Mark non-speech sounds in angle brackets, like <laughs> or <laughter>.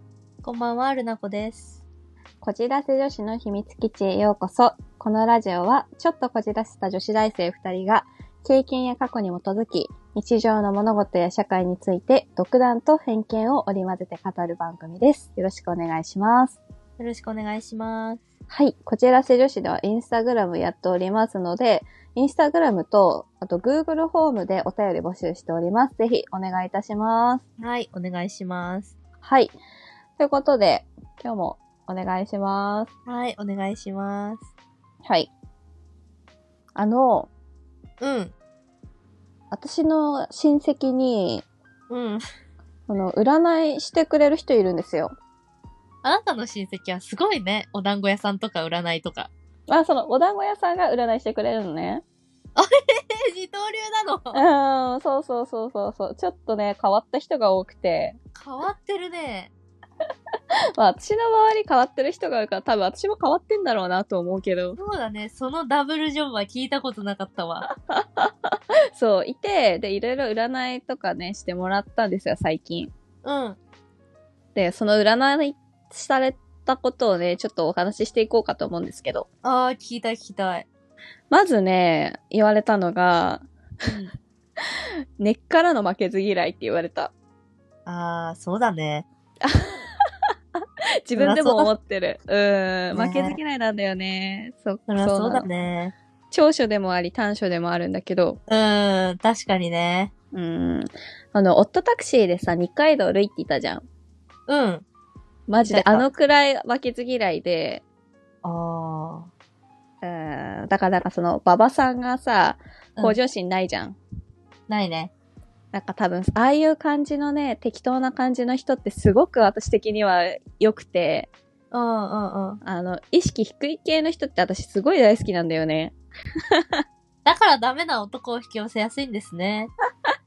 こんばんは、ルナコです。こじらせ女子の秘密基地へようこそ。このラジオは、ちょっとこじらせた女子大生2人が、経験や過去に基づき、日常の物事や社会について、独断と偏見を織り交ぜて語る番組です。よろしくお願いします。よろしくお願いします。はい。こちらせ女子ではインスタグラムやっておりますので、インスタグラムと、あと Google ホームでお便り募集しております。ぜひお願いいたします。はい、お願いします。はい。ということで、今日もお願いします。はい、お願いします。はい。あの、うん、私の親戚に、うん。その、占いしてくれる人いるんですよ。あなたの親戚はすごいね。お団子屋さんとか占いとか。あ、その、お団子屋さんが占いしてくれるのね。え、二刀流なうーのん、そうそうそうそうそう。ちょっとね、変わった人が多くて。変わってるね。まあ、私の周り変わってる人がいるから、多分私も変わってんだろうなと思うけど。そうだね。そのダブルジョブは聞いたことなかったわ。そう、いて、で、いろいろ占いとかね、してもらったんですよ、最近。うん。で、その占いされたことをね、ちょっとお話ししていこうかと思うんですけど。あー、聞きたい聞きたい。まずね、言われたのが、根っからの負けず嫌いって言われた。うん、あー、そうだね。自分でも思ってる。うーん、ね負けず嫌いなんだよね。そう、そりゃそうなだのね。長所でもあり短所でもあるんだけど、うん、確かにね。うーん。あの、オットタクシーでさ、二階堂るいっていたじゃん。うん。マジで、いたいあたのくらい負けず嫌いで、あうーん、だからなんかその、馬場さんがさ、うん向上心ないじゃん。ー、ないね。なんか多分、ああいう感じのね、適当な感じの人ってすごく私的には良くて、うんうんうん。あの、意識低い系の人って私すごい大好きなんだよね。 <laughs> だからダメな男を引き寄せやすいんですね。